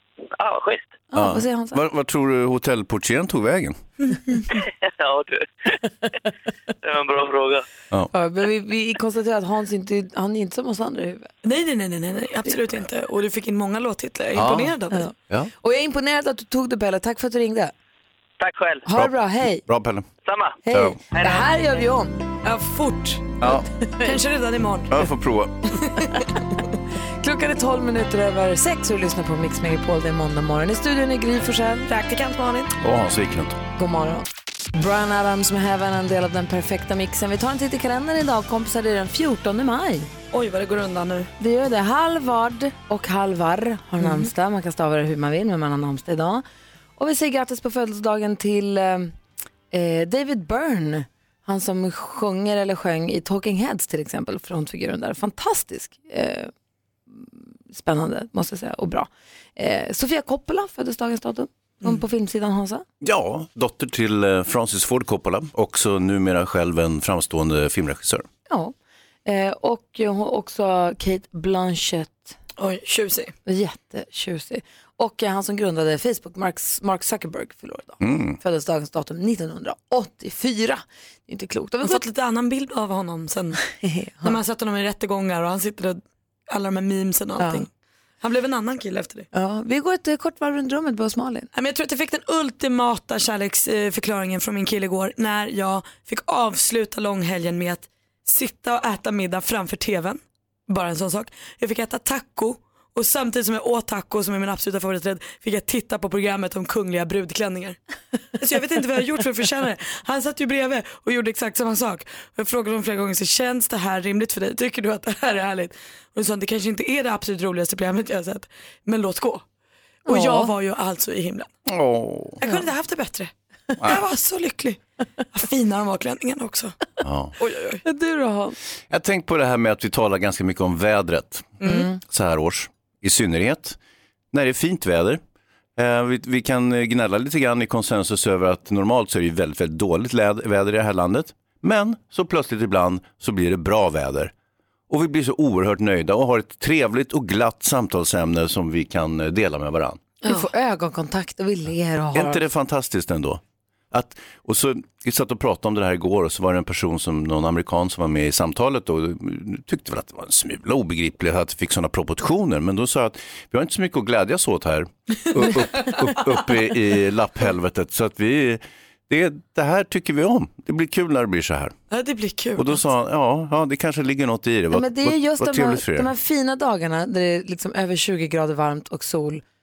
Ja, vad schysst. Ja, vad säger han så? Var, var tror du hotellportieren tog vägen? ja, du. Det var en bra fråga. Ja, men vi, vi konstaterar att Hans inte, han är inte som oss andra i huvudet. Nej, nej, nej, nej, nej, nej, absolut inte. Och du fick in många låttitlar. Jag är Ja. imponerad av dig. Ja. Och jag är imponerad att du tog det Pelle, tack för att du ringde. Tack själv. Ha det bra, hej. Bra Pelle. Samma. Hej. Det här gör vi om. Ja, fort. Ja, Kanske redan imorgon. jag får prova. Klockan är 12 minuter över 6 och du lyssnar på Mix Megapol. Det är måndag morgon. I studion är Gry Forssell. Praktikant Malin. Och Hans Wiklund. God morgon. Brian Adams med Heaven, en del av den perfekta mixen. Vi tar en titt i kalendern idag, kompisar. Det är den 14 maj. Oj, vad det går undan nu. Det gör det. Halvard och Halvar har Mm. namnsdag. Man kan stava det hur man vill, men man har namnsdag idag. Och vi säger grattis på födelsedagen till eh, eh, David Byrne. Han som sjunger eller sjöng i Talking Heads till exempel, frontfiguren där. Fantastisk. Eh, spännande, måste jag säga, och bra. Eh, Sofia Coppola föddes dagens datum. Hon på filmsidan, Hansa. Ja, dotter till eh, Francis Ford Coppola, också numera själv en framstående filmregissör. Ja. Eh, och hon- också Kate Blanchett. Oj, tjusig. Jättetjusig. Och eh, han som grundade Facebook, Mark, Mark Zuckerberg, förlorade idag. Mm. Föddes dagens datum 1984. Det är inte klokt. Jag har fått lite annan bild av honom sen. när man sett honom i rättegångar och han sitter där, alla de här memesen och Ja. allting. Han blev en annan kille efter det. Ja, vi går ett eh, kort varv runt rummet, börjar hos Malin. Nej, men Jag tror att jag fick den ultimata kärleksförklaringen från min kille igår när jag fick avsluta långhelgen med att sitta och äta middag framför tvn. Bara en sån sak. Jag fick äta taco och samtidigt som jag åt taco som är min absoluta favoriträtt fick jag titta på programmet om kungliga brudklänningar. Så jag vet inte vad jag har gjort för att förtjäna det. Han satt ju bredvid och gjorde exakt samma sak. Och jag frågade honom flera gånger, så känns det här rimligt för dig? Tycker du att det här är härligt? Och då sa han, det kanske inte är det absolut roligaste programmet jag har sett, men låt gå. Och Ja. jag var ju alltså i himlen. Åh. Jag kunde inte haft det bättre. Jag var så lycklig. Vad fina de var klänningarna också. Ja. Oj, oj, oj. Du då Hans? Jag har tänkt på det här med att vi talar ganska mycket om vädret Mm. så här års. I synnerhet när det är fint väder. Eh, Vi, vi kan eh, gnälla lite grann i konsensus över att normalt så är det ju väldigt, väldigt dåligt läd- väder i det här landet. Men så plötsligt ibland så blir det bra väder. Och vi blir så oerhört nöjda och har ett trevligt och glatt samtalsämne som vi kan eh, dela med varandra. Vi får ögonkontakt och vi ler och Är har... inte det fantastiskt ändå? Att, och så, vi satt och pratade om det här igår och så var det en person, som, någon amerikan som var med i samtalet och tyckte väl att det var en smula obegripligt att det fick sådana proportioner. Men då sa jag att vi har inte så mycket att glädjas åt här u- upp, upp, uppe i, i lapphelvetet. Så att vi, det, det här tycker vi om. Det blir kul när det blir så här. Ja, det blir kul. Och då sa han, ja, ja det kanske ligger något i det. Ja, Vad, men det är just vad, vad de, trevligt för här, er. de här fina dagarna där det är liksom över 20 grader varmt och sol.